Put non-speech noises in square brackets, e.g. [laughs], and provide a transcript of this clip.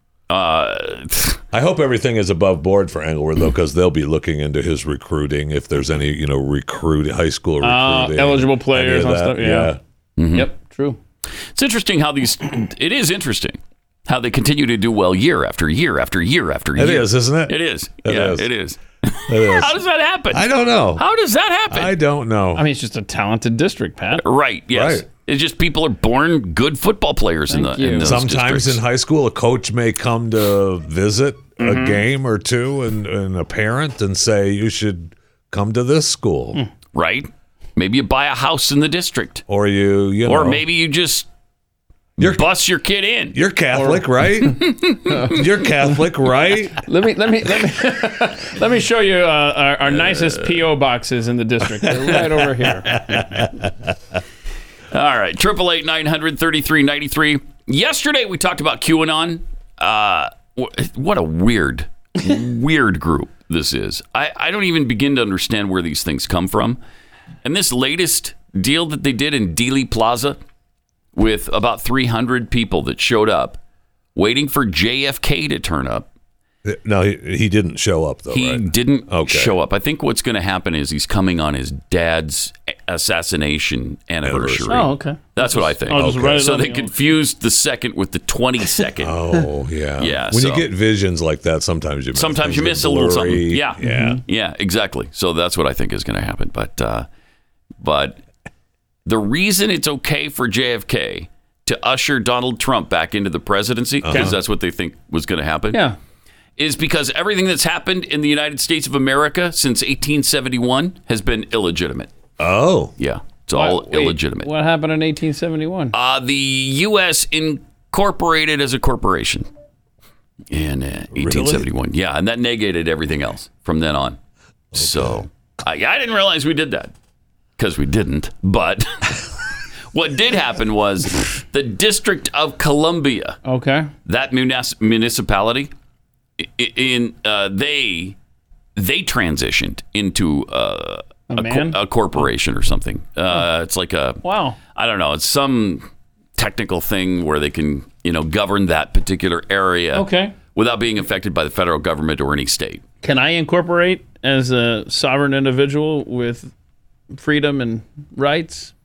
uh, [laughs] I hope everything is above board for Englewood though, because they'll be looking into his recruiting if there's any, you know, recruit high school recruiting Uh, eligible any of players and that. stuff, yeah. Mm-hmm. Yep, true. it's interesting how these. It is interesting how they continue to do well year after year after year after It year. is, isn't it? It is. It yeah, is. it is. It [laughs] is. How does that happen? I don't know. How does that happen? I don't know. I mean, it's just a talented district, Pat. right. Yes. Right. It's just people are born good football players in the you. in those Sometimes districts. in high school, a coach may come to visit a game or two and, and a parent and say, you should come to this school. right. Maybe you buy a house in the district, Or you, you know, or maybe you just You're- bust your kid in. you're Catholic, [laughs] right? you're Catholic, right? Let me let me let me [laughs] let me Uh, show you uh, our, our nicest PO boxes in the district. They're right over here. All right, triple eight nine hundred thirty three ninety three. Yesterday we talked about QAnon. Uh, wh- what a weird, [laughs] weird group this is. I, I don't even begin to understand where these things come from. And this latest deal that they did in Dealey Plaza with about three hundred people that showed up, waiting for JFK to turn up. No, he, he didn't show up though. He right? didn't Okay. show up. I think what's going to happen is he's coming on his dad's assassination anniversary. [laughs] Oh, okay. That's what I think. I'll just write it So on they the- confused the second with the [laughs] 22nd. Oh [laughs] yeah. Yeah, When so- you get visions like that, sometimes you miss Sometimes you things. miss They're a little blurry. something. Yeah. Mm-hmm. Yeah. Yeah, exactly. So that's what I think is going to happen. But, uh, but the reason it's okay for JFK to usher Donald Trump back into the presidency, Uh-huh. because that's what they think was going to happen, Yeah. is because everything that's happened in the United States of America since 1871 has been illegitimate. Oh. Yeah. It's all Wait, illegitimate. What happened in 1871? Uh, the U.S. incorporated as a corporation in uh, 1871. Yeah, and that negated everything else from then on. So I, I didn't realize we did that because we didn't. But [laughs] what did happen was the District of Columbia, Okay. that munis- municipality, i- i- in uh, they they transitioned into uh, a, man? a corporation or something. Uh, It's like a Wow. I don't know. It's some technical thing where they can, you know, govern that particular area Okay. without being affected by the federal government or any state. Can I incorporate as a sovereign individual with freedom and rights?